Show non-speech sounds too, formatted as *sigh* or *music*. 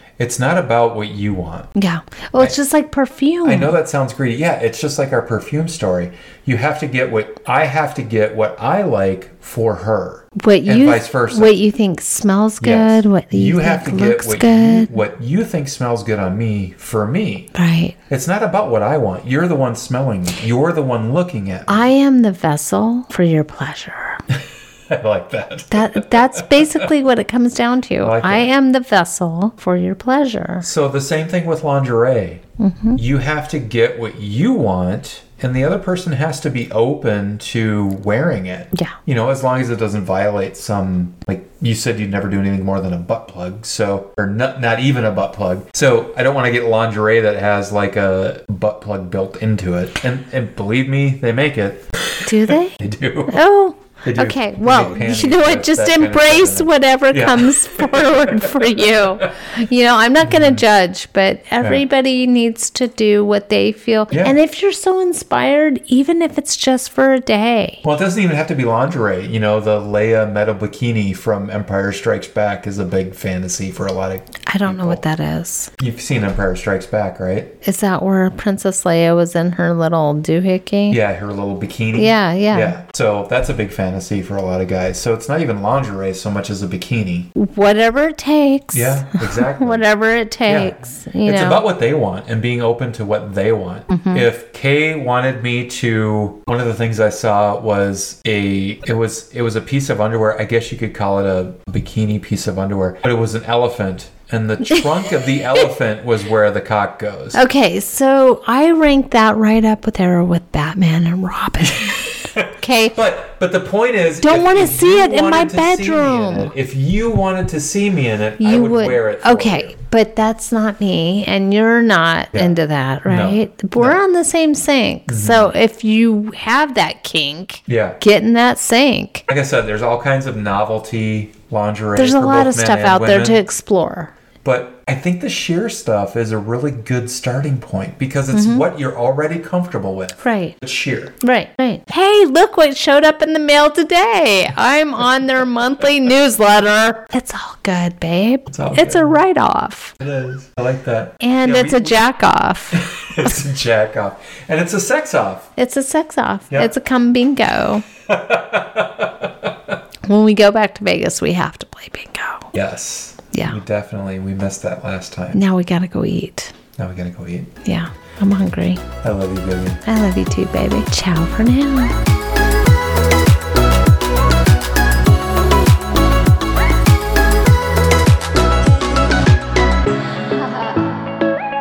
It's not about what you want. Yeah. Well, it's just like perfume. I know that sounds greedy. Yeah, it's just like our perfume story. You have to get what I have to get what I like for her. what and you vice versa. what you think smells Yes. good, what you, have to think get what good. you what you think smells good on me for me. right. It's not about what I want. You're the one smelling. me. You're the one looking at. me. I am the vessel for your pleasure. I *laughs* like that. That that's basically what it comes down to. like I am the vessel for your pleasure. So the same thing with lingerie. Mm-hmm. You have to get what you want, and the other person has to be open to wearing it. Yeah. You know, as long as it doesn't violate some, like you said, you'd never do anything more than a butt plug. So, or not, not even a butt plug. So I don't want to get lingerie that has like a butt plug built into it. And and believe me, they make it. Do they? *laughs* They do. Oh. Okay, well, you know what? Just that kind of embrace stuff in it. whatever Yeah. comes *laughs* forward for you. You know, I'm not going to Mm-hmm. judge, but everybody needs to do what they feel. Yeah. And if you're so inspired, even if it's just for a day, Well, it doesn't even have to be lingerie. You know, the Leia metal bikini from Empire Strikes Back is a big fantasy for a lot of. I don't know what that is. You've seen Empire Strikes Back, right? Is that where Princess Leia was in her little doohickey? Yeah, her little bikini. Yeah, yeah. Yeah. So that's a big fantasy for a lot of guys. So it's not even lingerie so much as a bikini. Whatever it takes. Yeah, *laughs* exactly. Whatever it Yeah. takes. You it's know. about what they want and being open to what they want. Mm-hmm. If Kay wanted me to one of the things I saw was a it was it was a piece of underwear. I guess you could call it a bikini piece of underwear, but it was an elephant and the trunk of the *laughs* elephant was where the cock goes. Okay, so I rank that right up with there with Batman and Robin. *laughs* okay. *laughs* But but the point is, Don't wanna see it in my to me in bedroom. it, if you wanted to see me in it, I You would, would, wear it. Okay, you. but that's not me, and you're not Yeah. into that, right? We're No. Mm-hmm. on the same sink, so if you have that kink, Yeah. get in that sink. Like I said, there's all kinds of novelty lingerie. There's a lot of stuff out there to explore. But I think the sheer stuff is a really good starting point because it's Mm-hmm. what you're already comfortable with. Right. It's sheer. Right, right. Hey, look what showed up in the mail today. I'm on their monthly *laughs* newsletter. It's all good, babe. It's, all a good. write off. It is. I like that. And it's we- a jack off. *laughs* it's a jack off. And it's a sex off. It's a sex off. Yeah. It's a come bingo. *laughs* when we go back to Vegas, we have to play bingo. Yes. Yeah. We definitely we missed that last time. Now we gotta go eat. Now we gotta go eat. Yeah, I'm hungry. I love you, baby. I love you too, baby. Ciao for now.